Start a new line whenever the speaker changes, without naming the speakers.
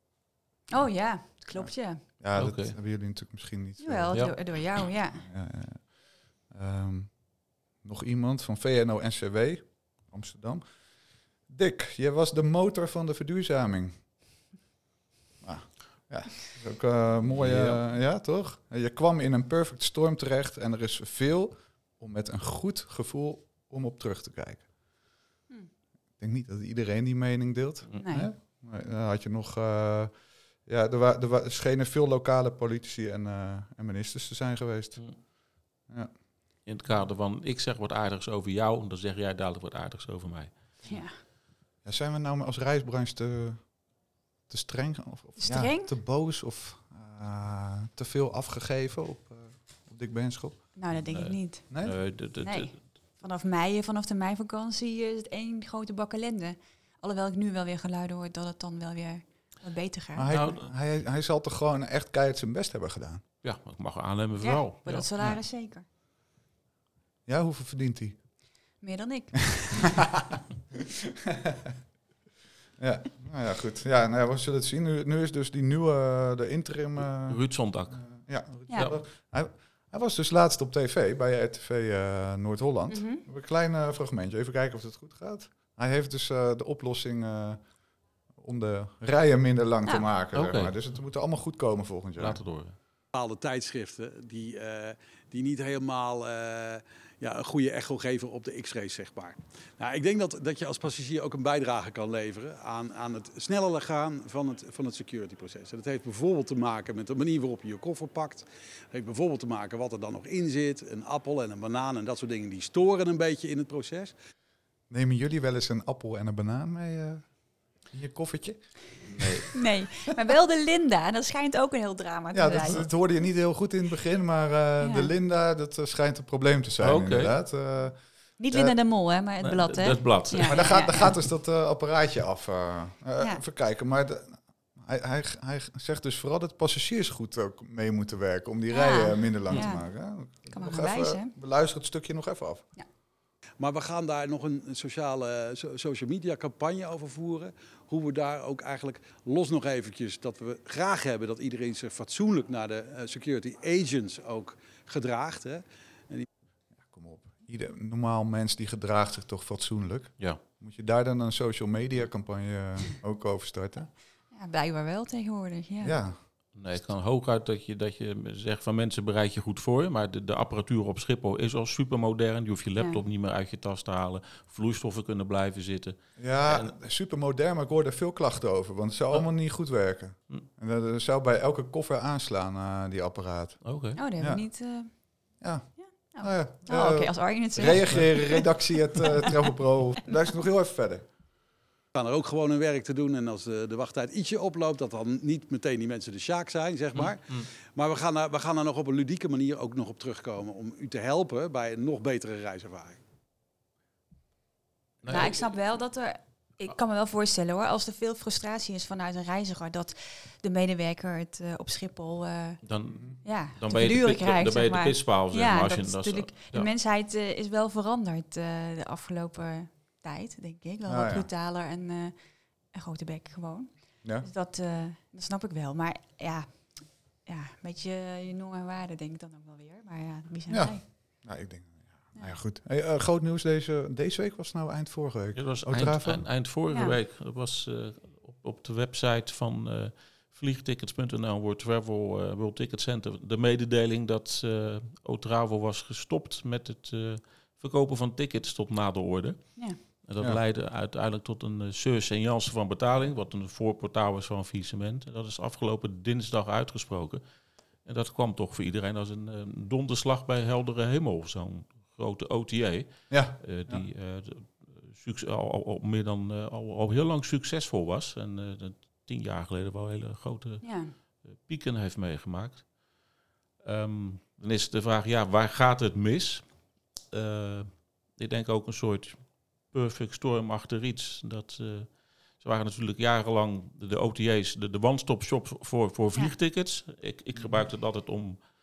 Oh ja, klopt ja.
Ja,
Oké.
dat hebben jullie natuurlijk misschien niet. eh,
Jawel,
Ja.
Door, door jou, ja.
Ja, ja. Ehm, nog iemand van VNO-NCW, Amsterdam. Dick, jij was de motor van de verduurzaming. Ah, ja, dat is ook eh mooi, eh,
Ja.
ja. toch? Je kwam in een perfect storm terecht en er is veel om met een goed gevoel om op terug te kijken.
Hm.
Ik denk niet dat iedereen die mening deelt.
Nee.
Hè? Maar, eh, had je nog. eh, ja, er, wa- er wa- schenen veel lokale politici en, eh, en ministers te zijn geweest.
In het kader van ik zeg wat aardigs over jou. En dan zeg jij dadelijk wat aardigs over mij.
ja.
Ja, zijn we nou als reisbranche te, te streng? Of, of
Te streng?
Ja, te boos of eh, te veel afgegeven op, eh op Dick Benschop?
Nou, dat denk ik
Nee.
niet.
Nee?
Nee, d- d- d-
Nee. Vanaf mei, eh, vanaf de meivakantie eh, is het één grote bak ellende. Alhoewel ik nu wel weer geluiden hoor dat het dan wel weer wat beter gaat.
Maar hij,
Nou,
hij, hij zal toch gewoon echt keihard zijn best hebben gedaan?
Ja, ik mag aannemen
ja,
vooral.
maar dat salaris zeker.
Ja, hoeveel verdient hij?
Meer dan ik.
Ja, nou ja, goed. Ja, nou ja, we zullen het zien. Nu, nu is dus die nieuwe, eh, de interim... eh,
Ruud Zondag.
Ja.
Ja.
Hij, hij was dus laatst op tv bij RTV eh, Noord-Holland.
Mhm.
We hebben Een klein eh, fragmentje, even kijken of het goed gaat. Hij heeft dus eh, de oplossing eh, om de rijen minder lang
Ja.
te maken. zeg
Oké.
maar. Dus het moet allemaal goed komen volgend jaar.
Laat het horen.
bepaalde tijdschriften die, eh, die niet helemaal eh, ja, een goede echo geven op de x-rays, zeg maar. Nou, ik denk dat, dat je als passagier ook een bijdrage kan leveren aan, aan het sneller gaan van het, van het security-proces. En dat heeft bijvoorbeeld te maken met de manier waarop je je koffer pakt. Dat heeft bijvoorbeeld te maken wat er dan nog in zit. Een appel en een banaan en dat soort dingen, die storen een beetje in het proces.
Nemen jullie wel eens een appel en een banaan mee eh, in je koffertje? Nee.
Nee, maar wel de Linda. En dat schijnt ook een heel drama te
Ja, dat,
zijn.
dat hoorde je niet heel goed in het begin, maar eh,
Ja.
de Linda, dat eh, schijnt een probleem te zijn
Oké.
inderdaad. Eh,
Niet
Ja.
Linda de Mol, hè, maar het
Nee,
blad.
d-
Hè?
dat blad.
Ja,
Maar daar, gaat,
ja,
daar
ja.
gaat dus dat eh, apparaatje af. eh. Eh,
Ja.
Even kijken. Maar de- hij, hij, hij zegt dus vooral dat passagiers goed ook mee moeten werken om die
Ja.
rijen eh, minder lang
Ja.
te maken. hè.
Kan maar
Nog
gaan
even-
wijzen.
We luisteren het stukje nog even af.
Maar we gaan daar nog een sociale, eh, so- social media campagne over voeren. Hoe we daar ook eigenlijk los nog eventjes dat we graag hebben dat iedereen zich fatsoenlijk naar de eh, security agents ook gedraagt. Hè.
Ja, kom op. Ieder normaal mens die gedraagt zich toch fatsoenlijk.
Ja.
Moet je daar dan een social media campagne eh, ook over starten?
Ja, blijkbaar wel tegenwoordig. Ja.
Ja.
Nee, ik kan hooguit dat je, dat je zegt van mensen bereid je goed voor. Maar de, de apparatuur op Schiphol is al supermodern. Je hoeft je laptop
Ja.
niet meer uit je tas te halen. Vloeistoffen kunnen blijven zitten.
Ja, super modern, maar ik hoor er veel klachten over, want het zou allemaal niet goed werken.
Hm.
En dat eh, zou bij elke koffer aanslaan, eh, die apparaat.
Oké. Nou
Oh, daar hebben
Ja.
we niet... eh,
Ja.
Ja,
Nou ja,
oh, oké,
eh,
als Arjen het zegt.
reageren, redactie, het eh, Travel Pro. Luister nog heel even verder.
We gaan er ook gewoon hun werk te doen. En als de, de wachttijd ietsje oploopt, dat dan niet meteen die mensen de sjaak zijn, zeg maar. Maar we gaan, daar, we gaan daar nog op een ludieke manier ook nog op terugkomen. Om u te helpen bij een nog betere reiservaring.
Nee,
nou, ik snap wel dat er. Ik kan me wel voorstellen hoor, als er veel frustratie is vanuit een reiziger, dat de medewerker het eh, op Schiphol eh,
Dan,
ja,
dan
te
ben je de,
verduren
pit-
krijgt.
dan ben je de
zeg maar.
pispaal, zeg
ja,
maar. Als
dat
je,
is
dat is-
natuurlijk, de
ja.
mensheid eh, is wel veranderd eh, de afgelopen tijd, denk ik. Wel
Nou
wat
ja.
brutaler en eh, een grote bek gewoon.
Ja.
Dus dat, eh, dat snap ik wel. Maar ja, ja een beetje eh, je normen en waarden denk ik dan ook wel weer. Maar ja, wie zijn
Ja.
wij?
Nou, ik denk, ja, nou ja goed. Hey, eh, groot nieuws deze, deze week was het nou eind vorige week.
Dit was
Ook
eind,
daarvan?
eind, eind vorige
Ja.
week. Dat was eh, op, op de website van eh, vliegtickets.nl wordt Travel eh, World Ticket Center de mededeling dat eh Otravel was gestopt met het eh, verkopen van tickets tot na de orde.
Ja.
En dat
Ja.
leidde uiteindelijk tot een eh, surse en jansen van betaling, wat een voorportaal is van een faillissement. En Dat is afgelopen dinsdag uitgesproken. En dat kwam toch voor iedereen als een eh, donderslag bij heldere hemel, zo'n grote OTA.
Ja,
Eh, die eh, de- succes- al, al- al meer dan eh, al, al heel lang succesvol was. En eh, dat tien jaar geleden wel hele grote
Ja.
eh, pieken heeft meegemaakt. Ehm, dan is de vraag, ja, waar gaat het mis? Eh, ik denk ook een soort perfect storm achter iets. Dat, eh, ze waren natuurlijk jarenlang de, de OTA's, de, de one-stop shop voor, voor
Ja.
vliegtickets. Ik, ik gebruikte dat altijd om